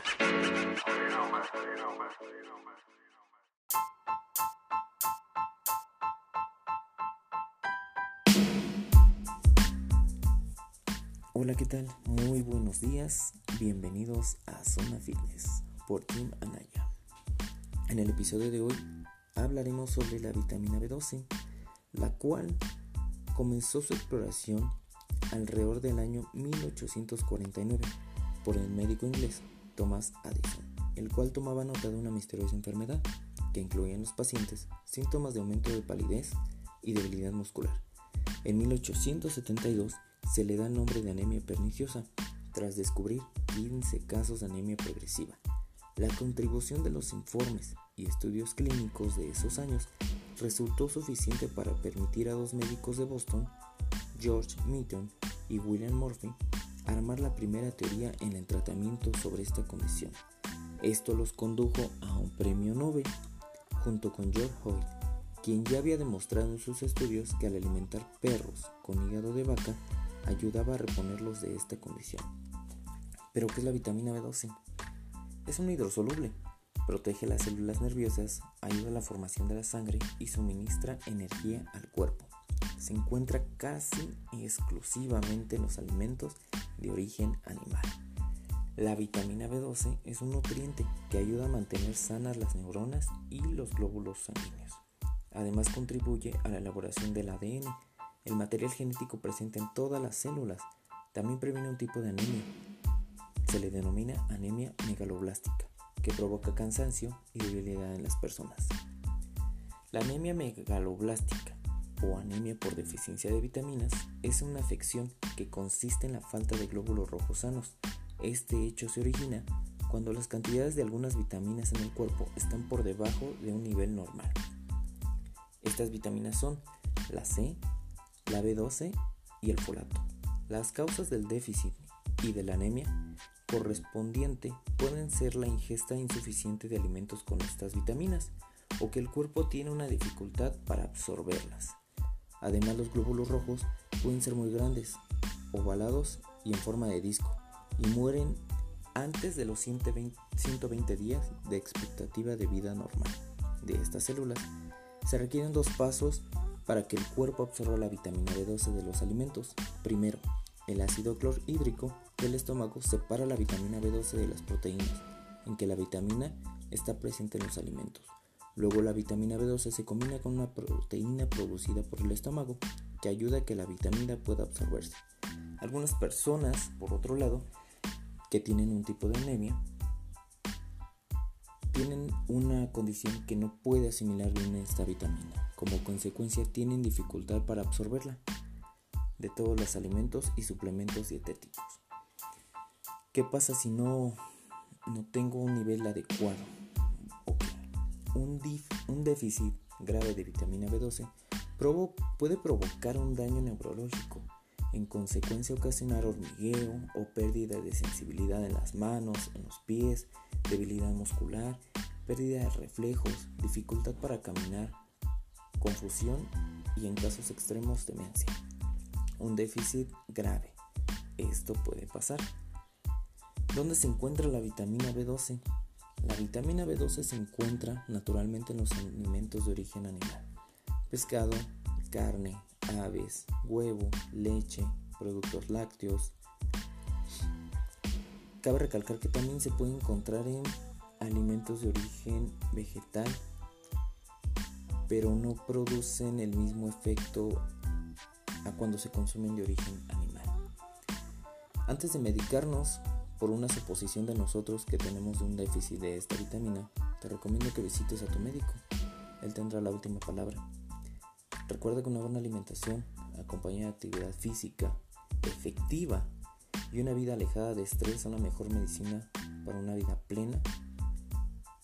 ¿qué tal? Muy buenos días. Bienvenidos a Zona Fitness por Tim Anaya. En el episodio de hoy hablaremos sobre la vitamina B12, la cual comenzó su exploración alrededor del año 1849 por el médico inglés Thomas Addison, el cual tomaba nota de una misteriosa enfermedad que incluía en los pacientes síntomas de aumento de palidez y debilidad muscular. En 1872 se le da el nombre de anemia perniciosa tras descubrir 15 casos de anemia progresiva. La contribución de los informes y estudios clínicos de esos años resultó suficiente para permitir a dos médicos de Boston, George Meaton y William Murphy, armar la primera teoría en el tratamiento sobre esta condición. Esto los condujo a un premio Nobel, junto con George Hoyt, quien ya había demostrado en sus estudios que al alimentar perros con hígado de vaca ayudaba a reponerlos de esta condición. ¿Pero qué es la vitamina B12? Es un hidrosoluble, protege las células nerviosas, ayuda a la formación de la sangre y suministra energía al cuerpo. Se encuentra casi exclusivamente en los alimentos de origen animal. La vitamina B12 es un nutriente que ayuda a mantener sanas las neuronas y los glóbulos sanguíneos. Además contribuye a la elaboración del ADN, el material genético presente en todas las células. También previene un tipo de anemia. Se le denomina anemia megaloblástica, que provoca cansancio y debilidad en las personas. La anemia megaloblástica o anemia por deficiencia de vitaminas es una afección que consiste en la falta de glóbulos rojos sanos. Este hecho se origina cuando las cantidades de algunas vitaminas en el cuerpo están por debajo de un nivel normal. Estas vitaminas son la C, la B12 y el folato. Las causas del déficit y de la anemia correspondiente pueden ser la ingesta insuficiente de alimentos con estas vitaminas o que el cuerpo tiene una dificultad para absorberlas. Además los glóbulos rojos pueden ser muy grandes, ovalados y en forma de disco y mueren antes de los 120, días de expectativa de vida normal de estas células. Se requieren dos pasos para que el cuerpo absorba la vitamina B12 de los alimentos. Primero, el ácido clorhídrico del estómago separa la vitamina B12 de las proteínas, en que la vitamina está presente en los alimentos. Luego la vitamina B12 se combina con una proteína producida por el estómago que ayuda a que la vitamina pueda absorberse. Algunas personas, por otro lado, que tienen un tipo de anemia, tienen una condición que no puede asimilar bien esta vitamina. Como consecuencia tienen dificultad para absorberla de todos los alimentos y suplementos dietéticos. ¿Qué pasa si no, no tengo un nivel adecuado? Un, déficit grave de vitamina B12 puede provocar un daño neurológico, en consecuencia ocasionar hormigueo o pérdida de sensibilidad en las manos, en los pies, debilidad muscular, pérdida de reflejos, dificultad para caminar, confusión y en casos extremos demencia. Un déficit grave. Esto puede pasar. ¿Dónde se encuentra la vitamina B12? La vitamina B12 se encuentra naturalmente en los alimentos de origen animal. Pescado, carne, aves, huevo, leche, productos lácteos, Cabe recalcar que también se puede encontrar en alimentos de origen vegetal, pero no producen el mismo efecto a cuando se consumen de origen animal. Antes de medicarnos por una suposición de nosotros que tenemos un déficit de esta vitamina, te recomiendo que visites a tu médico. Él tendrá la última palabra. Recuerda que una buena alimentación, acompañada de actividad física efectiva, y una vida alejada de estrés son la mejor medicina para una vida plena